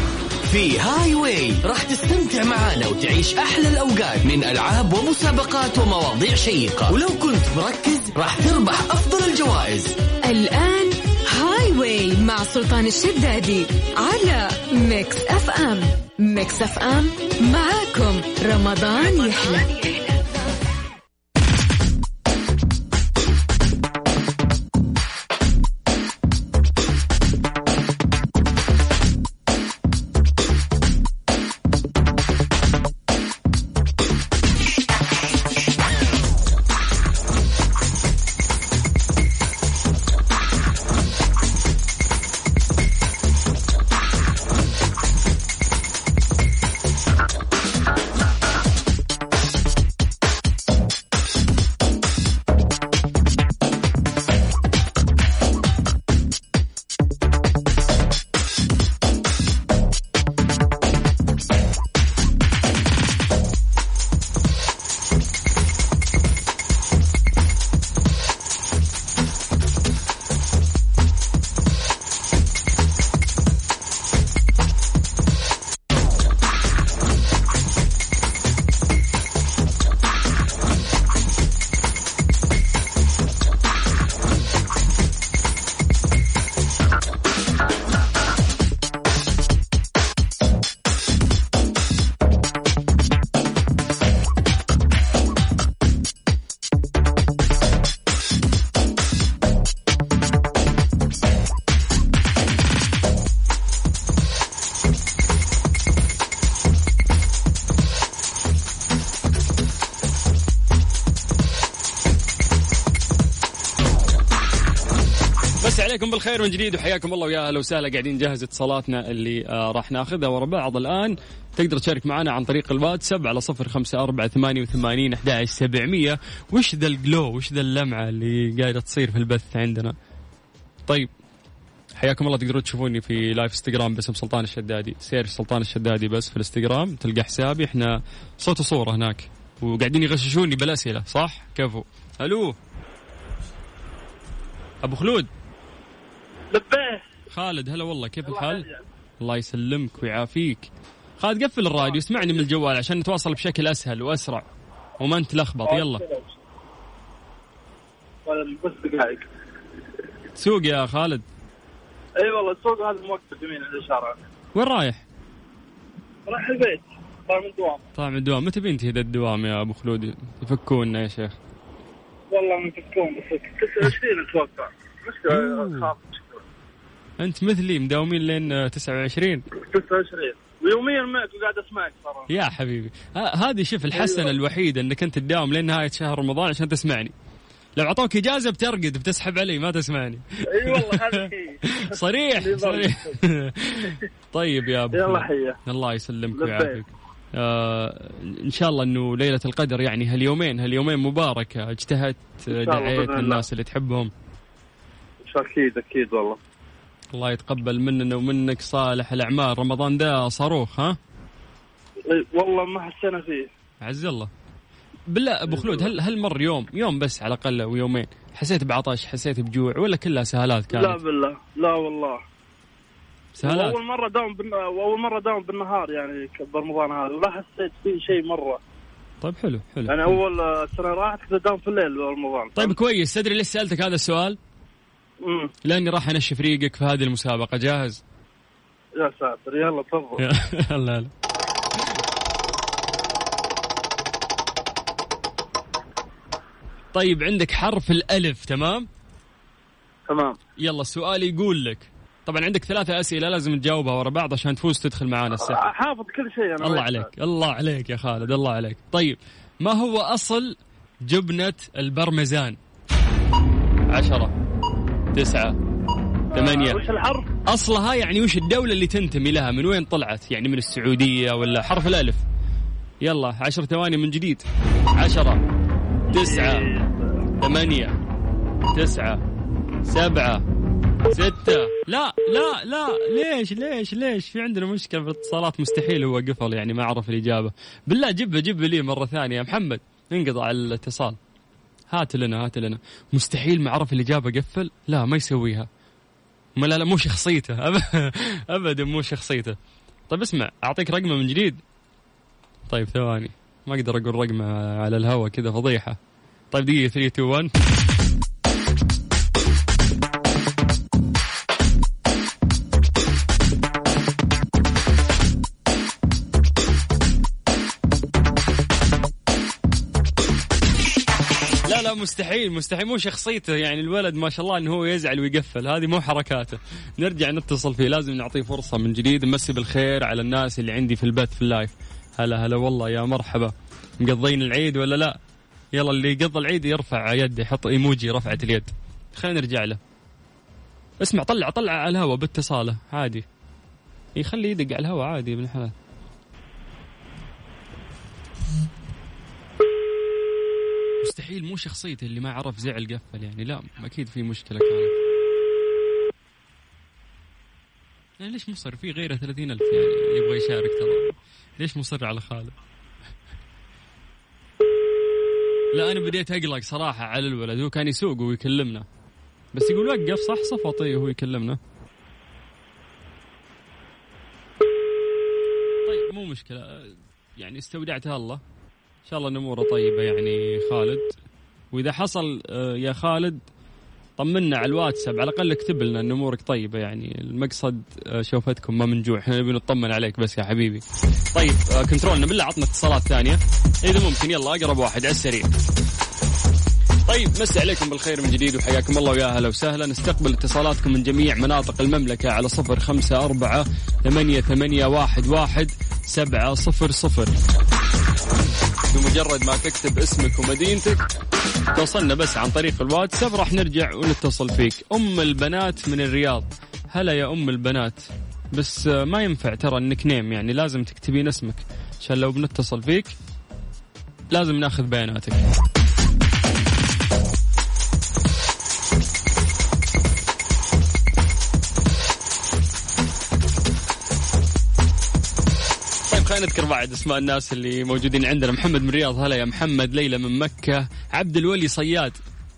في هاي واي راح تستمتع معانا وتعيش أحلى الأوقات من ألعاب ومسابقات ومواضيع شيقة. ولو كنت مركز راح تربح أفضل الجوائز. الآن واي مع سلطان الشدادي على ميكس أف أم. ميكس أف أم معاكم. رمضان يحلى. بالخير من جديد وحياكم الله ويا أهلا وسهلا. قاعدين نجهز اتصالاتنا اللي آه راح ناخذها. ورا بعض الآن تقدر تشارك معنا عن طريق الواتساب على صفر خمسة أربعة ثمانية وثمانين أحد سبعمية. وش ذا الجلو؟ وش ذا اللمعة اللي قاعدة تصير في البث عندنا؟ طيب حياكم الله. تقدرون تشوفوني في لايف انستغرام باسم سلطان الشدادي. سير سلطان الشدادي بس في الإنستغرام. تلقى حسابي. إحنا صوت وصورة هناك. وقاعدين يغششوني بالاسئله صح؟ كفو. ألو؟ أبو خلود؟ لبيه خالد هلا والله كيف الحال؟ الله يسلمك ويعافيك. خالد قفل الراديو اسمعني من الجوال عشان نتواصل بشكل أسهل وأسرع. وما نتلخبط يلا. بس دقائق. سوق يا خالد. إي والله السوق هذا موقف يمين عند الشارع وين رايح؟ رايح البيت طالع من الدوام. طالع من الدوام. متى بينتهي ذا الدوام يا أبو خلود؟ يفكونا يا شيخ. والله مفكون بس 29 أتوقع. مشكلة أنت مثلي مداومين لين 29 29 ويوميا معك وقاعد أسمعك صراحة يا حبيبي. ه- هذه شوف الحسنة أيوة. الوحيدة إنك أنت تداوم لين نهاية شهر رمضان عشان تسمعني. لو أعطوك إجازة بترقد بتسحب علي ما تسمعني. أي والله هذا صريح صريح. طيب يا أبو يلا. حيه الله يسلمك. ويعافيك. آه إن شاء الله إنه ليلة القدر يعني هاليومين هاليومين مباركة. اجتهدت دعيت. للناس اللي تحبهم. أكيد أكيد والله. الله يتقبل مننا ومنك صالح الأعمال. رمضان ده صاروخ ها؟ والله ما حسينا فيه. عز الله. بالله أبو خلود هل هل مر يوم يوم بس على الأقل ويومين حسيت بعطش حسيت بجوع ولا كلها سهالات لا كانت بالله لا والله. سهالات؟ وأول مرة داوم بالن... وأول مرة داوم بالنهار يعني برمضان هذا لا حسيت فيه شيء مرة. طيب حلو حلو. يعني أول سنة راحت كنت داوم في الليل برمضان طيب كويس تدري ليش سألتك هذا السؤال؟ امم لأني راح أنشف ريقك في هذه المسابقة جاهز؟ يا ساتر يلا تفضل. لا لا طيب عندك حرف الألف تمام؟ تمام. يلا السؤال يقول لك. طبعا عندك ثلاثة أسئلة لازم تجاوبها ورا بعض عشان تفوز تدخل معانا السحب حافظ كل شيء أنا الله عليك الله عليك يا خالد الله عليك. طيب ما هو أصل جبنة البرمزان؟ عشرة. تسعة. ثمانية. وش الحرف؟ أصلها يعني وش الدولة اللي تنتمي لها؟ من وين طلعت؟ يعني من السعودية ولا حرف الألف؟ يلا عشر ثواني من جديد. عشرة. تسعة. ثمانية. تسعة. سبعة. ستة. لا لا لا. ليش ليش ليش؟ في عندنا مشكلة في الاتصالات مستحيل هو قفل يعني ما عرف الإجابة. بالله جيب جيب لي مرة ثانية. يا محمد انقطع الاتصال. هات لنا هات لنا. مستحيل ما عرف الإجابة قفل. لا ما يسويها. ما لا لا مو شخصيته. ابدا مو شخصيته. طيب اسمع أعطيك رقمه من جديد. طيب ثواني. ما أقدر أقول رقمه على الهواء كذا فضيحة. طيب دقيقة 3 2 1 مستحيل مستحيل. مو شخصيته يعني الولد ما شاء الله إنه هو يزعل ويقفل. هذه مو حركاته. نرجع نتصل فيه. لازم نعطيه فرصة من جديد. نمسي بالخير على الناس اللي عندي في البث في اللايف. هلا هلا والله يا مرحبا. مقضين العيد ولا لا؟ يلا اللي يقضى العيد يرفع يده يحط إيموجي رفعة اليد. خلينا نرجع له. اسمع طلع طلع على الهواء باتصاله عادي. يخلي يدق على الهواء عادي يا ابن مستحيل مو شخصيته اللي ما عرف زعل قفل يعني. لا أكيد في مشكلة كانت. يعني ليش مصر؟ في غيره 30 ألف يعني يبغى يشارك ترى. ليش مصر على خالد؟ لا أنا بديت أقلق صراحة على الولد. هو كان يسوق ويكلمنا بس يقول وقف صح؟ صفطي وهو يكلمنا. طيب مو مشكلة. يعني استودعتها الله. إن شاء الله أن أموره طيبة يعني خالد. وإذا حصل آه، يا خالد طمنا على الواتساب على الأقل اكتب لنا إن أمورك طيبة يعني. المقصد آه، شوفتكم ما من جوع إحنا نبي نطمن عليك بس يا حبيبي. طيب آه، كنترولنا بالله عطنا اتصالات ثانية. إذا ممكن يلا أقرب واحد على السريع. طيب مسي عليكم بالخير من جديد وحياكم الله ويا أهلا وسهلا. نستقبل اتصالاتكم من جميع مناطق المملكة على صفر خمسة أربعة ثمانية, ثمانية واحد, واحد سبعة صفر صفر. بمجرد ما تكتب اسمك ومدينتك. توصلنا بس عن طريق الواتساب. راح نرجع ونتصل فيك. أم البنات من الرياض. هلا يا أم البنات. بس ما ينفع ترى النك نيم يعني لازم تكتبين اسمك. عشان لو بنتصل فيك. لازم ناخذ بياناتك. نذكر بعد أسماء الناس اللي موجودين عندنا. محمد من الرياض هلا يا محمد. ليلى من مكة. عبد الولي صياد.